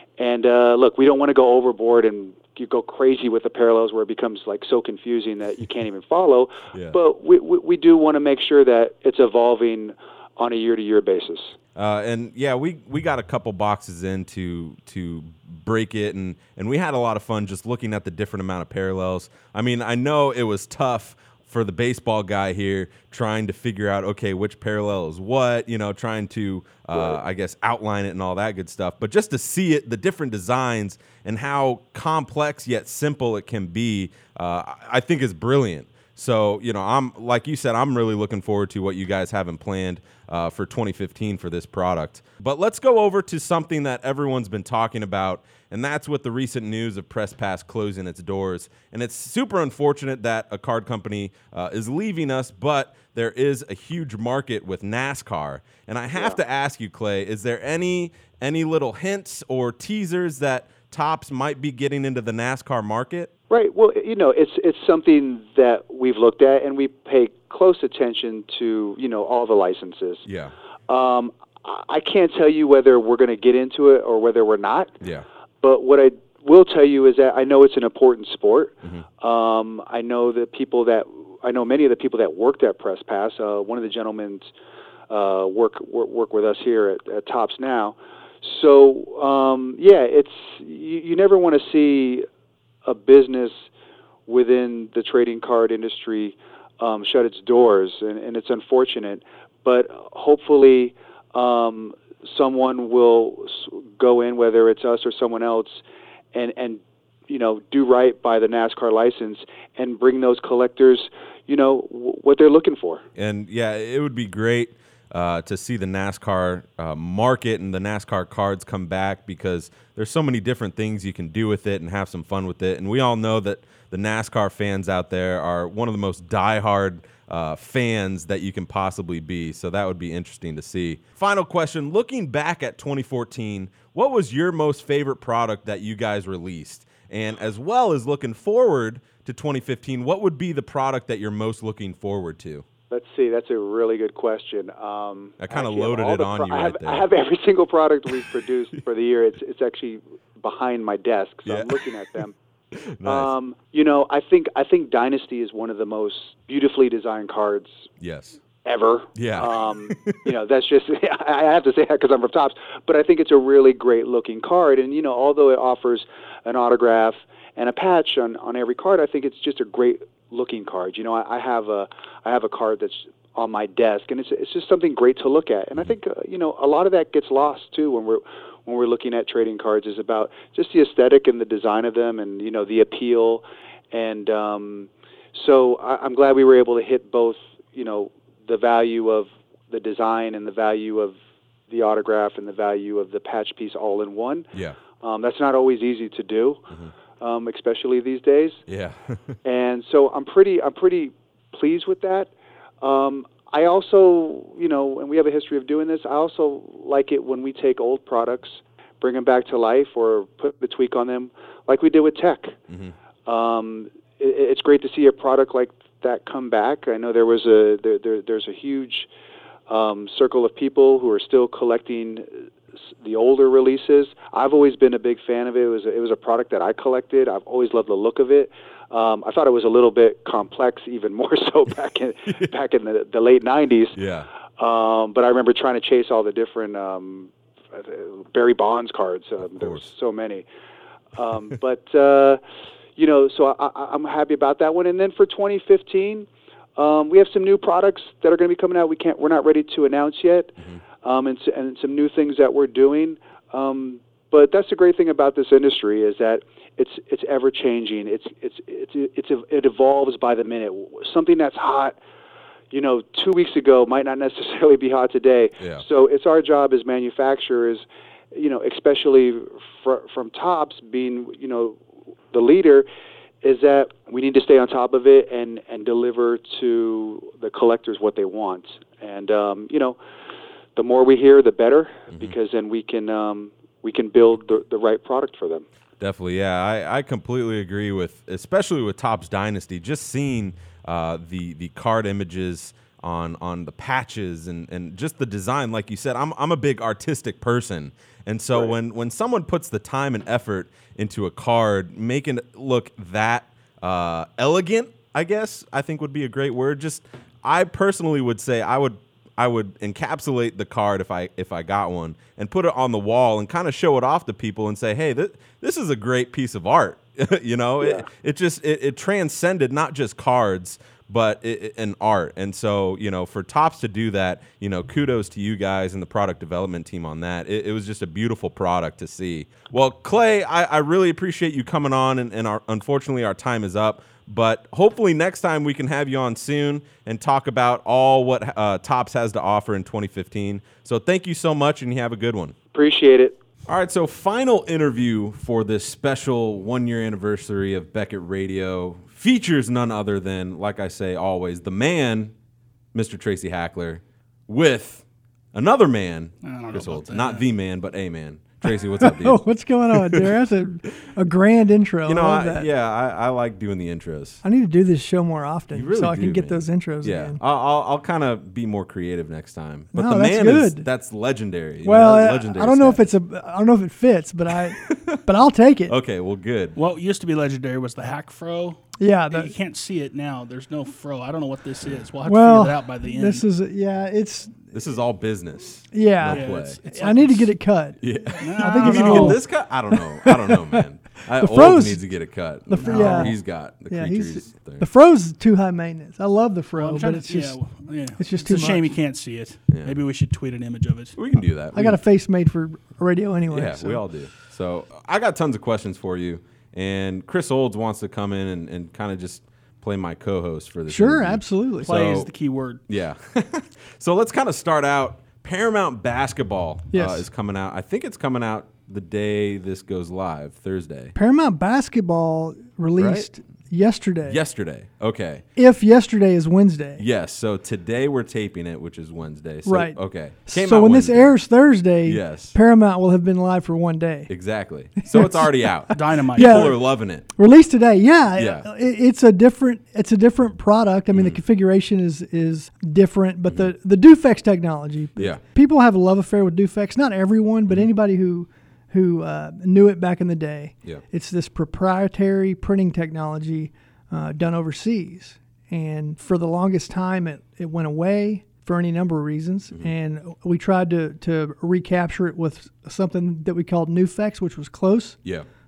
And uh, look, we don't want to go overboard and you go crazy with the parallels where it becomes like so confusing that you can't even follow. Yeah. But we, we we do want to make sure that it's evolving on a year to year basis. Uh, and yeah, we, we got a couple boxes in to to break it, and and we had a lot of fun just looking at the different amount of parallels. I mean, I know it was tough for the baseball guy here trying to figure out okay which parallel is what you know trying to uh, i guess outline it and all that good stuff. But just to see it the different designs and how complex yet simple it can be uh, I- i think is brilliant so, you know, I'm like you said, I'm really looking forward to what you guys have in planned uh, for 2015 for this product. But let's go over to something that everyone's been talking about, and that's with the recent news of Press Pass closing its doors. And it's super unfortunate that a card company uh, is leaving us, but there is a huge market with NASCAR. And I have to ask you, Clay, is there any any little hints or teasers that Topps might be getting into the NASCAR market? Right. Well, you know, it's it's something that we've looked at, and we pay close attention to you know all the licenses. Yeah. Um, I can't tell you whether we're going to get into it or whether we're not. Yeah. But what I will tell you is that I know it's an important sport. Um, I know the people that I know many of the people that worked at Press Pass. Uh, one of the gentlemen uh, work, work work with us here at, at Topps now. So um, yeah, it's you, you never want to see a business within the trading card industry um, shut its doors, and, and it's unfortunate. But hopefully, um, someone will go in, whether it's us or someone else, and and you know do right by the NASCAR license and bring those collectors, you know, w- what they're looking for. and yeah, it would be great. Uh, to see the NASCAR uh, market and the NASCAR cards come back because there's so many different things you can do with it and have some fun with it. And we all know that the NASCAR fans out there are one of the most diehard uh, fans that you can possibly be. So that would be interesting to see. Final question Looking back at 2014, what was your most favorite product that you guys released? And as well as looking forward to 2015, what would be the product that you're most looking forward to? Let's see. That's a really good question. Um, I kinda loaded it the on you I have. I have every single product we've produced for the year. It's it's actually behind my desk, so I'm looking at them. Nice. Um, you know, I think I think Dynasty is one of the most beautifully designed cards yes. ever. Yeah. Um, you know, that's just I have to say that because I'm from Topps, but I think it's a really great looking card. And you know, although it offers an autograph and a patch on on every card, I think it's just a great looking card. You know, I, I have a I have a card that's on my desk, and it's it's just something great to look at. And I think uh, you know a lot of that gets lost too when we're when we're looking at trading cards is about just the aesthetic and the design of them, and you know the appeal. And um, so I, I'm glad we were able to hit both. You know the value of the design and the value of the autograph and the value of the patch piece all in one. Yeah. Um, that's not always easy to do, um, especially these days Yeah. and so I'm pretty I'm pretty pleased with that. Um, I also, you know, and we have a history of doing this. I also like it when we take old products, bring them back to life, or put the tweak on them, like we did with Tek. Um, it, it's great to see a product like that come back. I know there was a there, there there's a huge um, circle of people who are still collecting the older releases. I've always been a big fan of it. It was a, it was a product that I collected. I've always loved the look of it. Um, I thought it was a little bit complex, even more so back in back in the, the late '90s. yeah. Um, but I remember trying to chase all the different um, Barry Bonds cards. Um, there were so many. Um, but uh, you know, so I, I, I'm happy about that one. And then for 2015, um, we have some new products that are going to be coming out. We can't, we're not ready to announce yet, um, and, and some new things that we're doing. Um, but that's the great thing about this industry is that it's it's ever changing. It's it's it's it's it evolves by the minute. Something that's hot you know, two weeks ago might not necessarily be hot today. Yeah. So it's our job as manufacturers, you know, especially fr- from Topps being, you know, the leader, is that we need to stay on top of it and and deliver to the collectors what they want. And um, you know, the more we hear, the better, because then we can um, we can build the, the right product for them. Definitely, yeah. I, I completely agree with, especially with Topps Dynasty. Just seeing uh, the the card images on on the patches and, and just the design, like you said, I'm I'm a big artistic person, and so when when someone puts the time and effort into a card, making it look that uh, elegant, I guess I think would be a great word. Just I personally would say I would I would encapsulate the card if I if I got one and put it on the wall and kind of show it off to people and say, "Hey, this this is a great piece of art." you know, it, it just it, it transcended not just cards but it, an art. And so, you know, for Topps to do that, you know, kudos to you guys and the product development team on that. It, it was just a beautiful product to see. Well, Clay, I, I really appreciate you coming on, and, and our, unfortunately, our time is up. But hopefully, next time we can have you on soon and talk about all what uh, Topps has to offer in 2015. So, thank you so much, and you have a good one. Appreciate it. All right, so final interview for this special one year anniversary of Beckett Radio features none other than, like I say always, the man, Mr. Tracy Hackler, with another man, don't know Chris about Olds. that. Not the man, but a man. Tracy, what's up, dude? Oh, what's going on, dude? That's a, a grand intro. you know, I I, that. yeah, I, I like doing the intros. I need to do this show more often really so I do, can get man. those intros Yeah, again. I'll, I'll, I'll kind of be more creative next time. But No, the that's man is good. that's legendary. you Well, know, I, legendary I don't know if status. it's a I don't know if it fits, but I but I'll take it. okay. Well, good. What used to be legendary was the hack fro. Yeah, you the, can't see it now. There's no fro. I don't know what this is. We'll have well, to figure that out by the end. this is yeah, it's This is all business. yeah. No play. it's- it's I like need to get it cut. Yeah. I think I it's don't a know. little. This cut? I don't know. I don't know, man. I, The Olds froze- needs to get a cut. the fr- No, yeah. he's got the Yeah, creatures. he's the froze is too high maintenance. I love the fro, I'm but trying it's to- just yeah, well, yeah. it's just It's too a shame you can't see it. Yeah. Maybe we should tweet an image of it. we can do that. I got a face made for radio anyway. Yeah, so. we all do. So I got tons of questions for you, and Chris Olds wants to come in and, and kind of just play my co-host for this. Sure, interview. absolutely. Play So- is the key word. Yeah. so let's kind of start out. Paramount Basketball Yes. uh, is coming out. I think it's coming out the day this goes live, Thursday. Paramount Basketball released yesterday. Yesterday. Okay. If yesterday is Wednesday. Yes. So today we're taping it, which is Wednesday. So, Right. Okay. so out when this airs Thursday, Yes. Paramount will have been live for one day. Exactly. So it's already out. Dynamite. Yeah. People are loving it. Released today, yeah. Yeah. It, it's a different it's a different product. I mean, the mm. configuration is is different, but mm. the the Dufex technology. Yeah. People have a love affair with Dufex. Not everyone, but mm. anybody who who uh, knew it back in the day. Yeah. It's this proprietary printing technology uh, done overseas, and for the longest time, it it went away for any number of reasons, and we tried to to recapture it with something that we called Nufex, which was close Yeah.